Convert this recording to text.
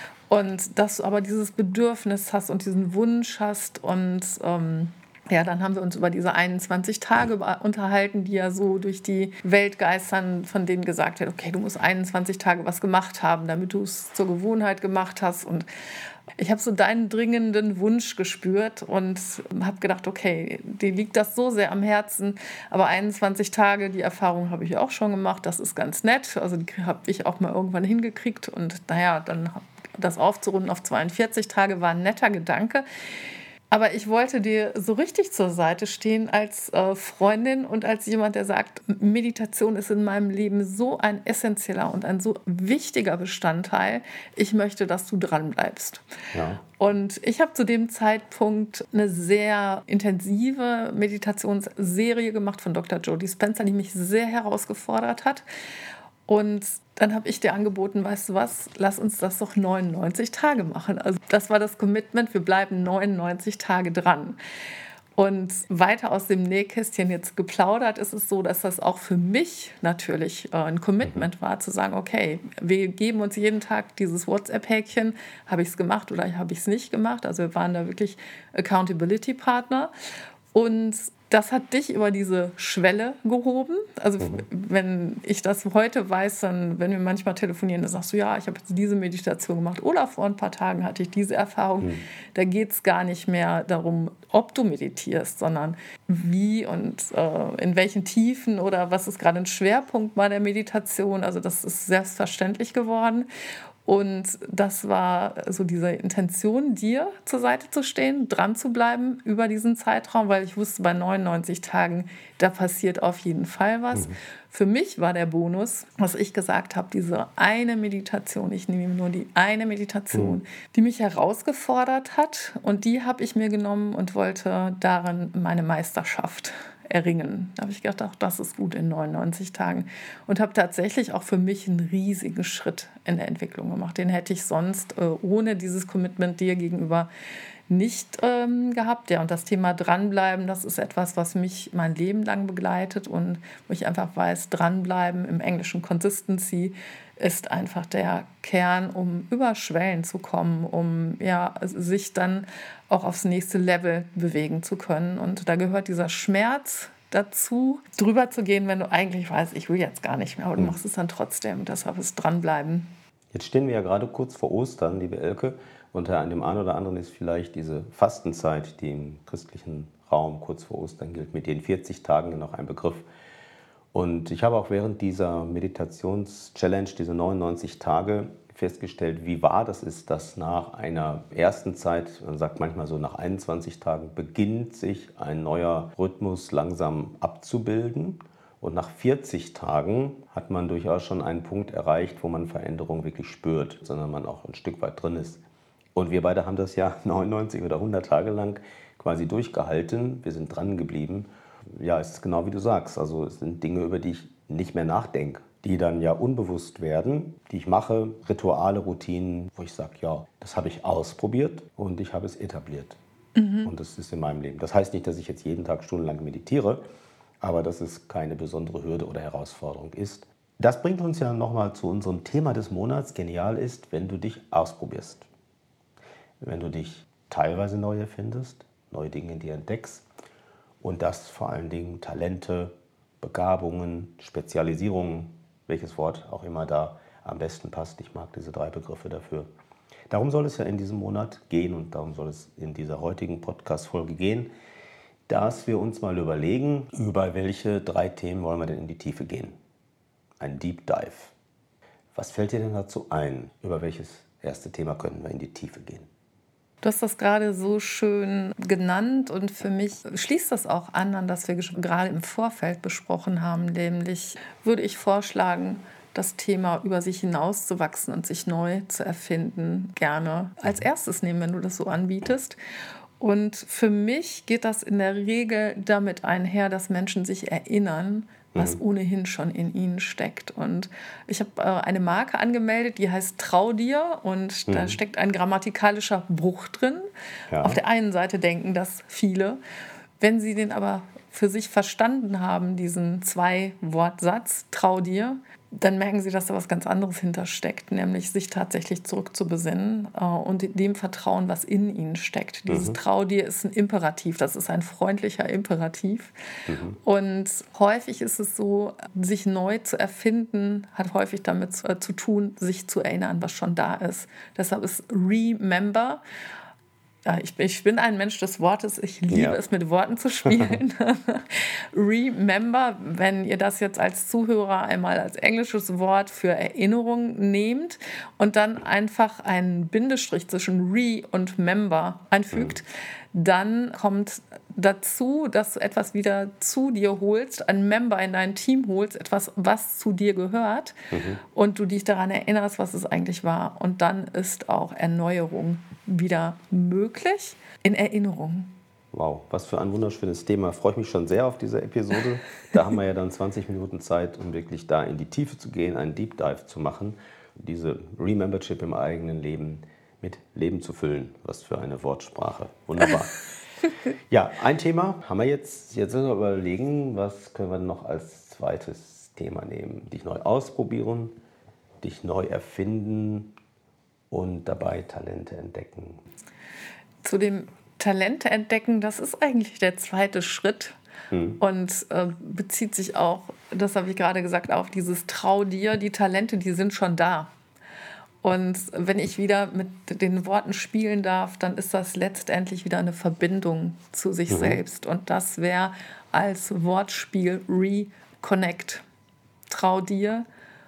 Und dass du aber dieses Bedürfnis hast und diesen Wunsch hast und ähm, ja, dann haben wir uns über diese 21 Tage unterhalten, die ja so durch die Welt geistern, von denen gesagt wird, okay, du musst 21 Tage was gemacht haben, damit du es zur Gewohnheit gemacht hast. Und ich habe so deinen dringenden Wunsch gespürt und habe gedacht, okay, dir liegt das so sehr am Herzen, aber 21 Tage, die Erfahrung habe ich auch schon gemacht, das ist ganz nett. Also die habe ich auch mal irgendwann hingekriegt und naja, dann das aufzurunden auf 42 Tage war ein netter Gedanke. Aber ich wollte dir so richtig zur Seite stehen als äh, Freundin und als jemand, der sagt, Meditation ist in meinem Leben so ein essentieller und ein so wichtiger Bestandteil. Ich möchte, dass du dran bleibst. Ja. Und ich habe zu dem Zeitpunkt eine sehr intensive Meditationsserie gemacht von Dr. Jodie Spencer, die mich sehr herausgefordert hat. Und dann habe ich dir angeboten, weißt du was, lass uns das doch 99 Tage machen. Also das war das Commitment, wir bleiben 99 Tage dran. Und weiter aus dem Nähkästchen jetzt geplaudert ist es so, dass das auch für mich natürlich äh, ein Commitment war, zu sagen, okay, wir geben uns jeden Tag dieses WhatsApp-Häkchen, habe ich es gemacht oder habe ich es nicht gemacht. Also wir waren da wirklich Accountability-Partner. Und das hat dich über diese Schwelle gehoben. Also mhm. wenn ich das heute weiß, dann, wenn wir manchmal telefonieren, dann sagst du, ja, ich habe jetzt diese Meditation gemacht oder vor ein paar Tagen hatte ich diese Erfahrung. Mhm. Da geht es gar nicht mehr darum, ob du meditierst, sondern wie und äh, in welchen Tiefen oder was ist gerade ein Schwerpunkt bei der Meditation. Also das ist selbstverständlich geworden. Und das war so diese Intention, dir zur Seite zu stehen, dran zu bleiben über diesen Zeitraum, weil ich wusste, bei 99 Tagen, da passiert auf jeden Fall was. Mhm. Für mich war der Bonus, was ich gesagt habe, diese eine Meditation, ich nehme nur die eine Meditation, mhm. die mich herausgefordert hat und die habe ich mir genommen und wollte darin meine Meisterschaft erringen. Da habe ich gedacht, ach, das ist gut in 99 Tagen. Und habe tatsächlich auch für mich einen riesigen Schritt in der Entwicklung gemacht. Den hätte ich sonst äh, ohne dieses Commitment dir gegenüber nicht ähm, gehabt. Ja, und das Thema dranbleiben, das ist etwas, was mich mein Leben lang begleitet und wo ich einfach weiß, dranbleiben im Englischen Consistency ist einfach der Kern, um über Schwellen zu kommen, um ja, sich dann auch aufs nächste Level bewegen zu können. Und da gehört dieser Schmerz dazu, drüber zu gehen, wenn du eigentlich weißt, ich will jetzt gar nicht mehr, aber du hm. machst es dann trotzdem. Deshalb ist dranbleiben. Jetzt stehen wir ja gerade kurz vor Ostern, liebe Elke. Und an dem einen oder anderen ist vielleicht diese Fastenzeit, die im christlichen Raum kurz vor Ostern gilt, mit den 40 Tagen noch ein Begriff. Und ich habe auch während dieser Meditations-Challenge, diese 99 Tage, festgestellt, wie wahr das ist, dass nach einer ersten Zeit, man sagt manchmal so nach 21 Tagen, beginnt sich ein neuer Rhythmus langsam abzubilden. Und nach 40 Tagen hat man durchaus schon einen Punkt erreicht, wo man Veränderung wirklich spürt, sondern man auch ein Stück weit drin ist. Und wir beide haben das ja 99 oder 100 Tage lang quasi durchgehalten. Wir sind dran geblieben ja, es ist genau wie du sagst. Also es sind Dinge, über die ich nicht mehr nachdenke, die dann ja unbewusst werden, die ich mache, Rituale, Routinen, wo ich sage, ja, das habe ich ausprobiert und ich habe es etabliert. Mhm. Und das ist in meinem Leben. Das heißt nicht, dass ich jetzt jeden Tag stundenlang meditiere, aber dass es keine besondere Hürde oder Herausforderung ist. Das bringt uns ja nochmal zu unserem Thema des Monats. Genial ist, wenn du dich ausprobierst. Wenn du dich teilweise neu erfindest, neue Dinge in dir entdeckst und das vor allen Dingen Talente, Begabungen, Spezialisierungen, welches Wort auch immer da am besten passt. Ich mag diese drei Begriffe dafür. Darum soll es ja in diesem Monat gehen und darum soll es in dieser heutigen Podcast-Folge gehen, dass wir uns mal überlegen, über welche drei Themen wollen wir denn in die Tiefe gehen. Ein Deep Dive. Was fällt dir denn dazu ein? Über welches erste Thema könnten wir in die Tiefe gehen? Du hast das gerade so schön genannt und für mich schließt das auch an, an das wir gerade im Vorfeld besprochen haben, nämlich würde ich vorschlagen, das Thema über sich hinauszuwachsen und sich neu zu erfinden gerne als erstes nehmen, wenn du das so anbietest. Und für mich geht das in der Regel damit einher, dass Menschen sich erinnern, was mhm. ohnehin schon in ihnen steckt. Und ich habe äh, eine Marke angemeldet, die heißt Trau dir und mhm. da steckt ein grammatikalischer Bruch drin. Ja. Auf der einen Seite denken das viele. Wenn sie den aber für sich verstanden haben, diesen Zwei-Wortsatz, trau dir, dann merken sie, dass da was ganz anderes hintersteckt, nämlich sich tatsächlich zurückzubesinnen äh, und dem Vertrauen, was in ihnen steckt. Dieses mhm. Trau dir ist ein Imperativ, das ist ein freundlicher Imperativ. Mhm. Und häufig ist es so, sich neu zu erfinden, hat häufig damit zu, äh, zu tun, sich zu erinnern, was schon da ist. Deshalb ist Remember ich, ich, bin ein Mensch des Wortes. Ich liebe ja. es, mit Worten zu spielen. Remember, wenn ihr das jetzt als Zuhörer einmal als englisches Wort für Erinnerung nehmt und dann einfach einen Bindestrich zwischen Re und Member einfügt, mhm. Dann kommt dazu, dass du etwas wieder zu dir holst, ein Member in dein Team holst, etwas, was zu dir gehört mhm. und du dich daran erinnerst, was es eigentlich war. Und dann ist auch Erneuerung wieder möglich in Erinnerung. Wow, was für ein wunderschönes Thema. Freue ich mich schon sehr auf diese Episode. Da haben wir ja dann 20 Minuten Zeit, um wirklich da in die Tiefe zu gehen, einen Deep Dive zu machen, diese Remembership im eigenen Leben mit Leben zu füllen. Was für eine Wortsprache. Wunderbar. ja, ein Thema haben wir jetzt. Jetzt müssen wir überlegen, was können wir noch als zweites Thema nehmen. Dich neu ausprobieren, dich neu erfinden und dabei Talente entdecken. Zu dem Talente entdecken, das ist eigentlich der zweite Schritt. Hm. Und äh, bezieht sich auch, das habe ich gerade gesagt, auf dieses Trau dir, die Talente, die sind schon da. Und wenn ich wieder mit den Worten spielen darf, dann ist das letztendlich wieder eine Verbindung zu sich mhm. selbst. Und das wäre als Wortspiel Reconnect. Trau dir